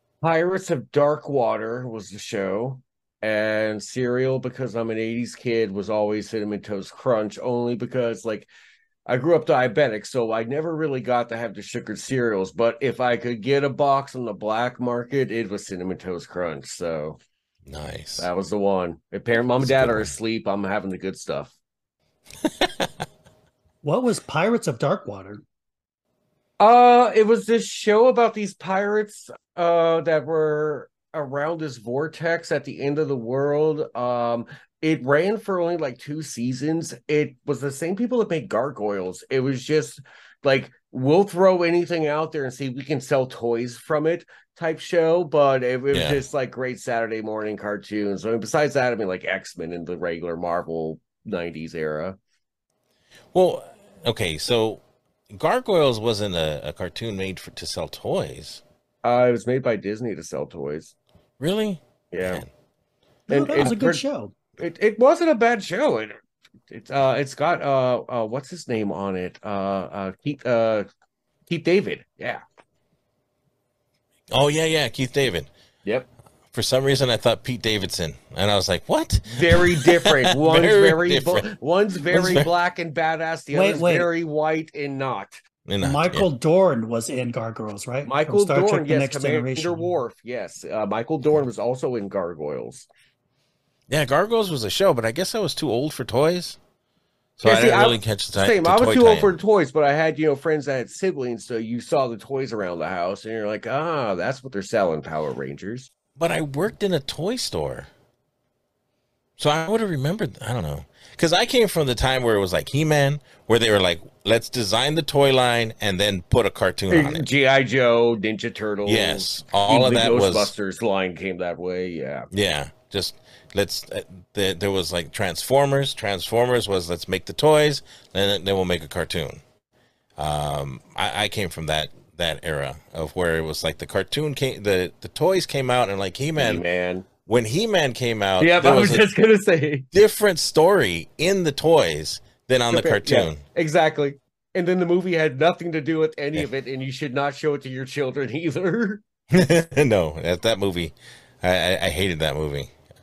Pirates of Dark Water was the show, and cereal because I'm an '80s kid was always Cinnamon Toast Crunch. Only because like I grew up diabetic, so I never really got to have the sugared cereals. But if I could get a box on the black market, it was Cinnamon Toast Crunch. So nice. That was the one. If parent, mom, and dad are asleep, I'm having the good stuff. What was Pirates of Darkwater? Uh, it was this show about these pirates uh that were around this vortex at the end of the world. Um, it ran for only like two seasons. It was the same people that made gargoyles. It was just like we'll throw anything out there and see if we can sell toys from it type show. But it, was Yeah. just like great Saturday morning cartoons. I mean, besides that, I mean like X Men and the regular Marvel '90s era. Well, okay, so Gargoyles wasn't a, a cartoon made for, to sell toys. Uh, it was made by Disney to sell toys. Really? Yeah. No, that was a good per- show. It it wasn't a bad show. It it's uh it's got uh uh what's his name on it? Uh uh Keith uh Keith David. Yeah. Oh yeah, yeah, Keith David. Yep. For some reason, I thought Pete Davidson, and I was like, "What?" Very different. One's very, bu- one's very ve- black and badass, the Wait, other's wait. very white and not. Michael Dorn was in Gargoyles, right? From Michael Star Trek: Dorn, The yes, Next Commander Generation. Worf, yes. Uh, Michael Dorn was also in Gargoyles. Yeah, Gargoyles was a show, but I guess I was too old for toys, so Yeah, I see, didn't I- really catch the time. Same. the I was toy too old tie-in. for toys, but I had you know friends that had siblings, so you saw the toys around the house, and you're like, ah, that's what they're selling, Power Rangers. But I worked in a toy store. So I would have remembered. I don't know, because I came from the time where it was like He-Man, where they were like, "Let's design the toy line and then put a cartoon on it." GI Joe, Ninja Turtles. Yes, all even of that the was- Ghostbusters line came that way. Yeah. Yeah, just let's. Uh, there, there was like Transformers. Transformers was let's make the toys, and then we'll make a cartoon. Um, I, I came from that that era of where it was like the cartoon came, the the toys came out, and like He Man. When He Man came out, Yep, there I was a just gonna say. different story in the toys than on the Compare- yeah, cartoon. exactly. And then the movie had nothing to do with any of it, and you should not show it to your children either. no, that, that movie, I, I, I hated that movie.